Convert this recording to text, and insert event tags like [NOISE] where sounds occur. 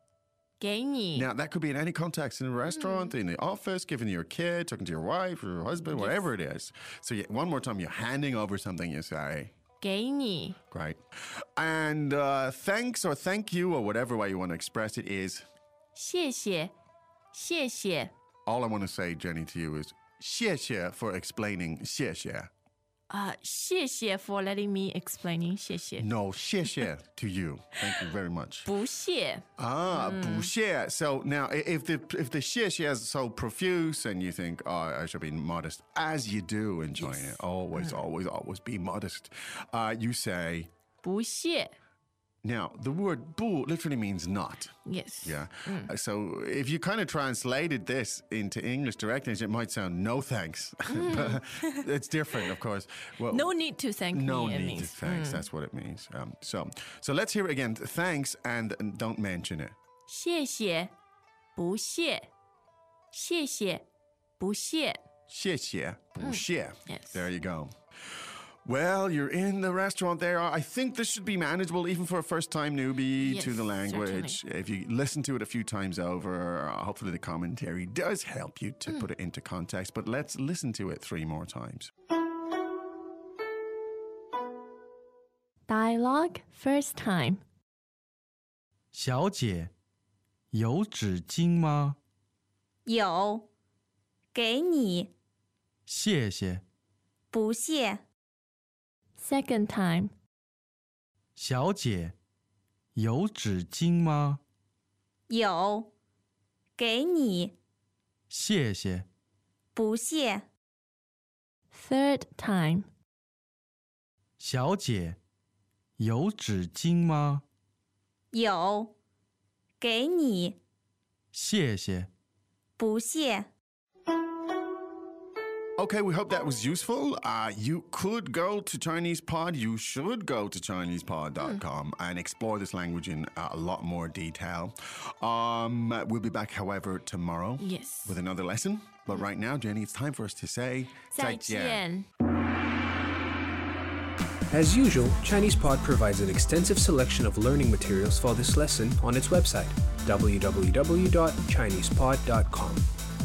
给你。 Now, that could be in any context in a restaurant, in the office, giving your kid, talking to your wife or your husband, whatever it is. So, you, one more time, you're handing over something you say. 给你， Great. And uh, thanks or thank you or whatever way you want to express it is 谢谢，谢谢。 all I want to say, Jenny, to you is 谢谢 for explaining 谢谢.啊、谢谢 for letting me explaining，谢谢。 No, 谢谢 to you. Thank you very much. 不屑， Ah, Hmm. 不屑. So now, i- if the if the 谢谢 is so profuse, and you think, oh, I should be modest, as you do in China, Hmm. always, always, always be modest. Uh, you say 不屑。 now the word 不 literally means not. Yes. Yeah. Hmm. Uh, So if you kind of translated this into English directness, it might sound no thanks. [LAUGHS] But it's different, of course. Well, Hmm. No need to thank no me. it need to means. Hmm. thanks. That's what it means. Um, so, so let's hear it again. Thanks and and don't mention it. 谢谢，不屑，谢谢，不屑。谢谢,不谢. Mm. yes. There you go. Well, you're in the restaurant there. I think this should be manageable even for a first time newbie to Yes, the language. If you listen to it a few times over, uh, hopefully the commentary does help you Mm. to put it into context. But let's listen to it three more times. Dialogue first time. 小姐，有纸巾吗？有，给你，谢谢。不谢。 Second time. 小姐，有纸巾吗？有，给你，谢谢。不谢。 Third time. 小姐，有纸巾吗？有，给你，谢谢。不谢。 Okay, we hope that was useful. Uh, you could go to ChinesePod. You should go to ChinesePod.com and explore this language in uh, a lot more detail. Um, we'll be back, however, tomorrow Yes. with another lesson. But right now, Jenny, it's time for us to say 再见。 As usual, ChinesePod provides an extensive selection of learning materials for this lesson on its website, www.chinesepod.com.